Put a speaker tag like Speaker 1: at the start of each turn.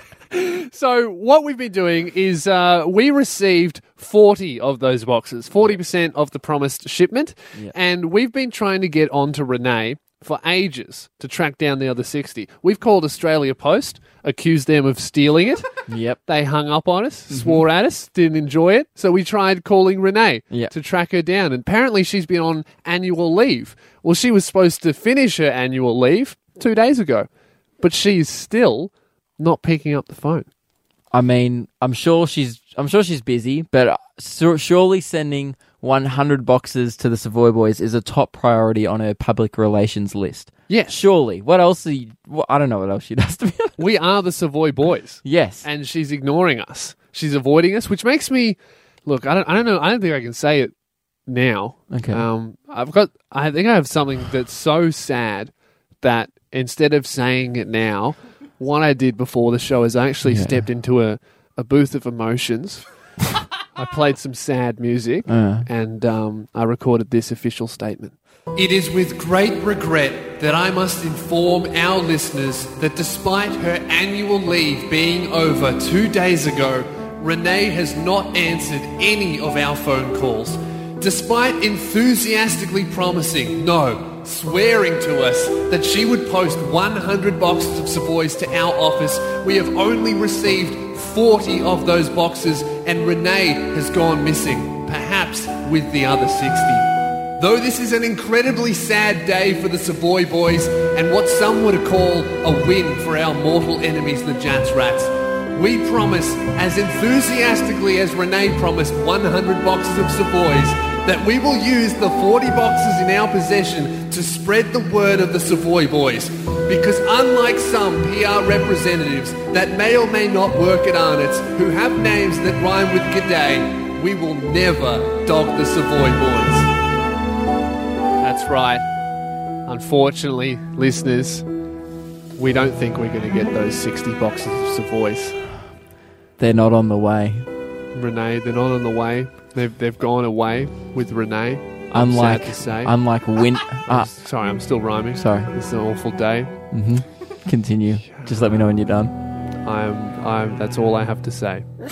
Speaker 1: So what we've been doing is uh, we received 40 of those boxes, 40% of the promised shipment,
Speaker 2: Yeah.
Speaker 1: and we've been trying to get on to Renee for ages to track down the other 60. We've called Australia Post, accused them of stealing it.
Speaker 2: yep.
Speaker 1: They hung up on us,
Speaker 2: Mm-hmm.
Speaker 1: swore at us, didn't enjoy it. So we tried calling Renee
Speaker 2: Yeah.
Speaker 1: to track her down. And apparently she's been on annual leave. Well, she was supposed to finish her annual leave two days ago, but she's still not picking up the phone.
Speaker 2: I mean, I'm sure she's I'm sure she's busy, but uh, sur- surely sending 100 boxes to the Savoy Boys is a top priority on her public relations list.
Speaker 1: Yes.
Speaker 2: Surely. What else? Are you, wh- I don't know what else she does to be. honest.
Speaker 1: we are the Savoy boys,
Speaker 2: yes.
Speaker 1: and she's ignoring us. She's avoiding us, which makes me look. I don't. I don't know. I don't think I can say it now.
Speaker 2: Okay.
Speaker 1: Um, I've got. I think I have something that's so sad that instead of saying it now, what I did before the show is I actually stepped into a, a booth of emotions. I played some sad music, and um, I recorded this official statement. It is with great regret that I must inform our listeners that despite her annual leave being over two days ago, Renee has not answered any of our phone calls. Despite enthusiastically promising, no, swearing to us that she would post 100 boxes of Savoys to our office, we have only received 40 of those boxes and Renee has gone missing, perhaps with the other 60. Though this is an incredibly sad day for the Savoy boys and what some would call a win for our mortal enemies, the Jats Rats, we promise, as enthusiastically as Renee promised 100 boxes of Savoys, that we will use the 40 boxes in our possession to spread the word of the Savoy boys. Because unlike some PR representatives that may or may not work at Arnott's who have names that rhyme with G'day, we will never dog the Savoy boys. That's right. Unfortunately, listeners, we don't think we're going to get those 60 boxes of Savoys.
Speaker 2: They're not on the way.
Speaker 1: Renee, they're not on the way. They've, they've gone away with Renee.
Speaker 2: Unlike
Speaker 1: to say.
Speaker 2: unlike win uh,
Speaker 1: Sorry, I'm still rhyming.
Speaker 2: Sorry. Mm-hmm.
Speaker 1: It's an awful day.
Speaker 2: continue. Just let me know when you're done.
Speaker 1: I'm, I'm, that's all I have to say.